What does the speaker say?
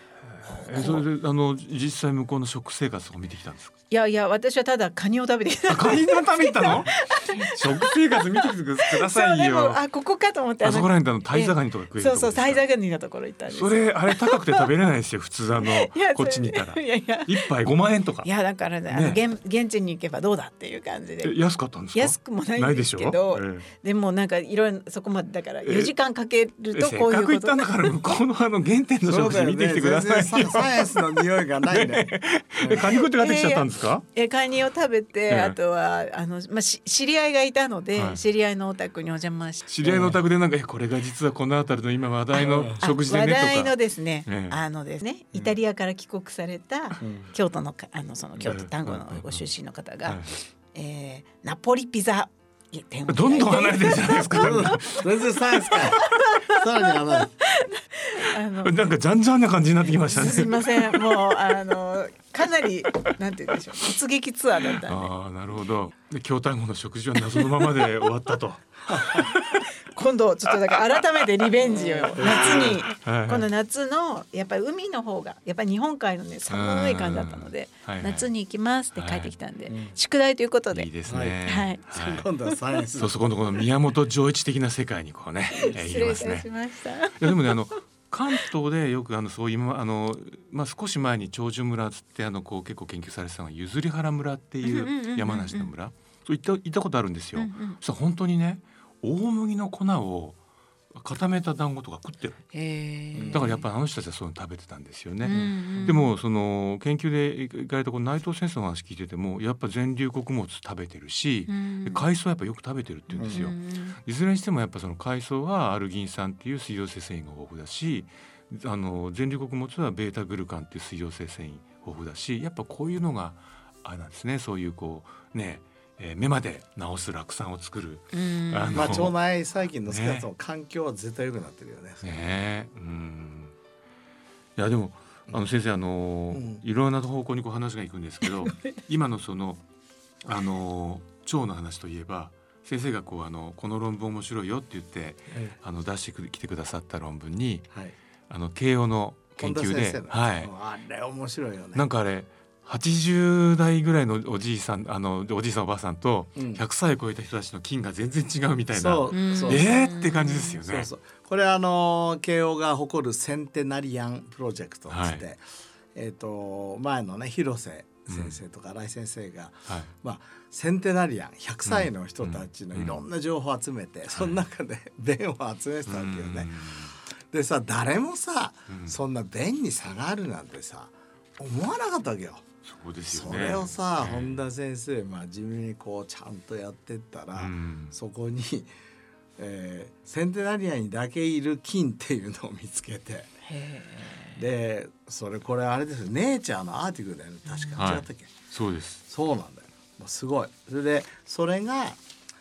えそれであの実際向こうの食生活とか見てきたんですか？いやいや私はただカニを食べてきたあカニの食べたの？食生活見てきてくださいよ。あここかと思ってあそこらの辺のタイザガニとか食えるそうそうとこですか？サイザガニのところ行ったんですそれあれ高くて食べれないですよ普通あの こっちにいたら。一杯5万円とか。いやだからねあの現現地に行けばどうだっていう感じで。え安かったんですか？安くもないんですけどでしょ？でもなんかいろいろそこまでだからえ4時間かけるえとこういうこと。せっかく行ったんだから向こうのあの原点の食事見てきてくださいサ サイエンス。の匂いがないね。えカニ食って帰ってきちゃったんですか？えカニを食べて、ええ。あとはあの、まあ、し知り合いがいたので、はい。知り合いのお宅にお邪魔して。知り合いのお宅でなんかえこれが実はこの辺りの今話題の食事であね話題のとかですね、ええ。あのですねイタリアから帰国されたうん。京都のかあのその京都ええ。丹後のご出身の方が、はい。えーナポリピザどんどん離れてるじゃないですか。全然サイエンスかさらに離れてあのなんかじゃんじゃんな感じになってきましたすいね。ませんもうあのかなりなんて言うんでしょう突撃ツアーだったああなるほど。で京丹後の食事は謎のままで終わったと。今度ちょっとだから改めてリベンジを夏に。はい今度夏のやっぱり海の方がやっぱり日本海のね寒い感じだったので夏に行きますって帰ってきたんでうん。宿題ということで。いいですね。はい。今度はサイエンスそうそう今度この宮本丈一的な世界にこうね、えー、失言いますね。礼いたし。ました。いやでもねあの関東でよくあのそういうあのまあ少し前に長寿村つってあのこう結構研究されてたのが譲原村っていう山梨の村、そう行った行ったことあるんですよ。うんう本当にね大麦の粉を固めた団子とか食ってる。だからやっぱりあの人たちはそういうの食べてたんですよね。うんうんでもその研究で行かれたこの内藤先生の話聞いててもやっぱ全粒穀物食べてるし、うんで海藻はやっぱよく食べてるって言うんですよ。うんいずれにしてもやっぱその海藻はアルギン酸っていう水溶性繊維が豊富だしあの全粒穀物はベータグルカンっていう水溶性繊維豊富だしやっぱこういうのがあれなんですねそういうこうね、えー目まで治す酪酸を作るうん。あのまあ腸内細菌の少なくとも環境は絶対良くなってるよね。ねうん。いやでもあの先生あの、うん。いろんな方向にこう話がいくんですけど 今のそのあの腸の話といえば先生がこうあのこの論文面白いよって言ってあの出してきてくださった論文にはい。あの慶応の研究で本田先生の、はい、あれ面白いよね。なんかあれ80代ぐらいのおじいさんあのおじいさんおばあさんとうん。100歳を超えた人たちの菌が全然違うみたいな、そううん。えーって感じですよね。そうそう。これあの慶応が誇るセンテナリアンプロジェクトっつって、はえっ、と前のね広瀬先生とか新井先生が、はい。まあセンテナリアン100歳の人たちのいろんな情報を集めて、その中で便を集めてたわけよね。でさ誰もさ、うん。そんな便に差があるなんてさ思わなかったわけよ。そうですよそね。れをさ、ええ本田先生真面目にこうちゃんとやってったら、うん。そこに、えーセンテナリアンにだけいる菌っていうのを見つけて。へでそれこれあれですよ。ネイチャーのアーティクルだよね。確か、はい。違ったっけ？そうです。そうなんだよもうすごい。それでそれが